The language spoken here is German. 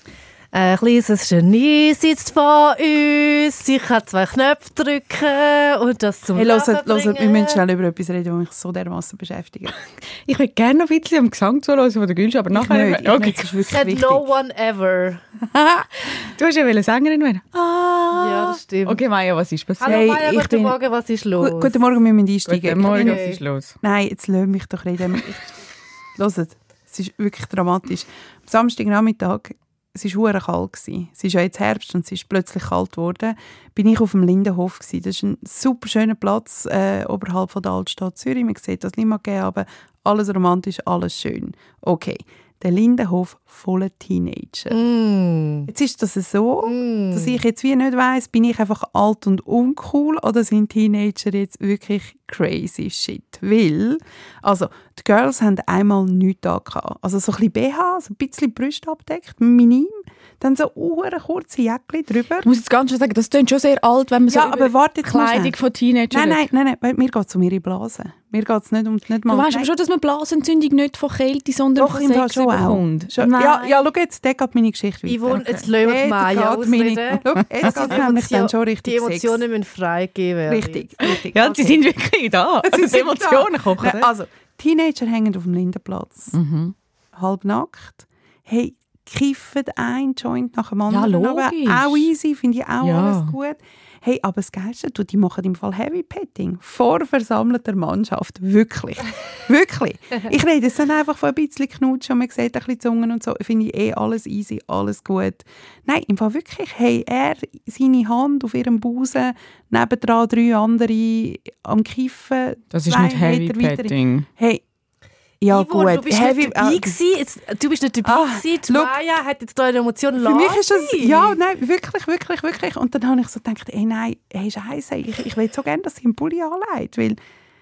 Ein kleines Genie sitzt vor uns. Sie kann zwei Knöpfe drücken und das zum Hey, Laufen hört, hört, wir bringen. müssen schnell über etwas reden, das mich so dermaßen beschäftigt. Ich würde gerne noch ein bisschen am Gesang zuhören von der Gülsch, aber Ich nachher... nicht, ich okay. nicht, das ist wirklich Said wichtig. no one ever. Du hast ja eine Sängerin werden. Ah. Ja, das stimmt. Okay, Maya, was ist passiert? Hallo Hey, Maya, ich guten bin- Morgen, was ist los? Gu- Guten Morgen, wir müssen einsteigen. Guten Morgen, was Hey. ist los? Nein, jetzt lass mich doch reden. Hört, es ist wirklich dramatisch. Am Samstagnachmittag, es war hure kalt. gewesen. Es ist ja jetzt Herbst und es ist plötzlich kalt geworden. Bin ich auf dem Lindenhof. Gewesen. Das ist ein super schöner Platz äh, oberhalb von der Altstadt Zürich. Man sieht das Limagé, aber alles romantisch, alles schön. Okay, der Lindenhof voller Teenager. Mm. Jetzt ist das so, Mm. dass ich jetzt wie nicht weiß, bin ich einfach alt und uncool oder sind Teenager jetzt wirklich crazy shit? Weil, also, die Girls haben einmal nichts da gehabt. Also so ein bisschen BH, so ein bisschen Brüste abdeckt, minim, dann so eine kurze Jäckchen drüber. Ich muss jetzt ganz schön sagen, das klingt schon sehr alt, wenn man Ja, so über aber warte jetzt mal Kleidung schnell. von Teenagern Nein, nein, nein, nein, weil mir geht es um ihre Blase. Mir geht es nicht um... Nicht mal Du weißt Nein. aber schon, dass man Blasentzündung nicht von Kälte, sondern Doch, von im Fall Sex schon auch. bekommt. Schon, ja, ja, schau jetzt, der geht meine Geschichte weiter. Yvonne, jetzt lassen wir die Der Maya geht meine- ausreden. Schau, Jetzt geht es nämlich dann schon richtig Die Emotionen Sex. müssen freigegeben werden. Richtig, richtig. Ja, sie sind wirklich da. sind Die Emotionen da. kochen. Nein, also, Teenager hängen auf dem Lindenplatz. Mhm. Halbnackt. Hey, kiffen ein Joint nach dem Ja, anderen. runter. logisch. auch easy, finde ich auch Ja. alles gut. Hey, aber das Geilste, du, die machen im Fall Heavy Petting. Vor versammelter Mannschaft. Wirklich. Wirklich. Ich rede jetzt dann einfach von ein bisschen Knutschen und man sieht ein bisschen Zungen und so. Finde ich eh alles easy, alles gut. Nein, im Fall wirklich, hey, er, seine Hand auf ihrem Busen, nebendran drei andere am Kiffen. Das ist zwei nicht Heavy Meter weiter. Petting. Hey, ja Yvonne, gut. du bist heavy, nicht dabei ah, gewesen. Jetzt, du bist nicht dabei Ah, gewesen. Die schau. Maya hat jetzt da eine Emotion Für mich lassen. ist das, ja, nein, wirklich, wirklich, wirklich. Und dann habe ich so gedacht, ey, nein, hey, Scheiße, ich, ich will so gerne, dass sie einen Pulli anlegt, weil,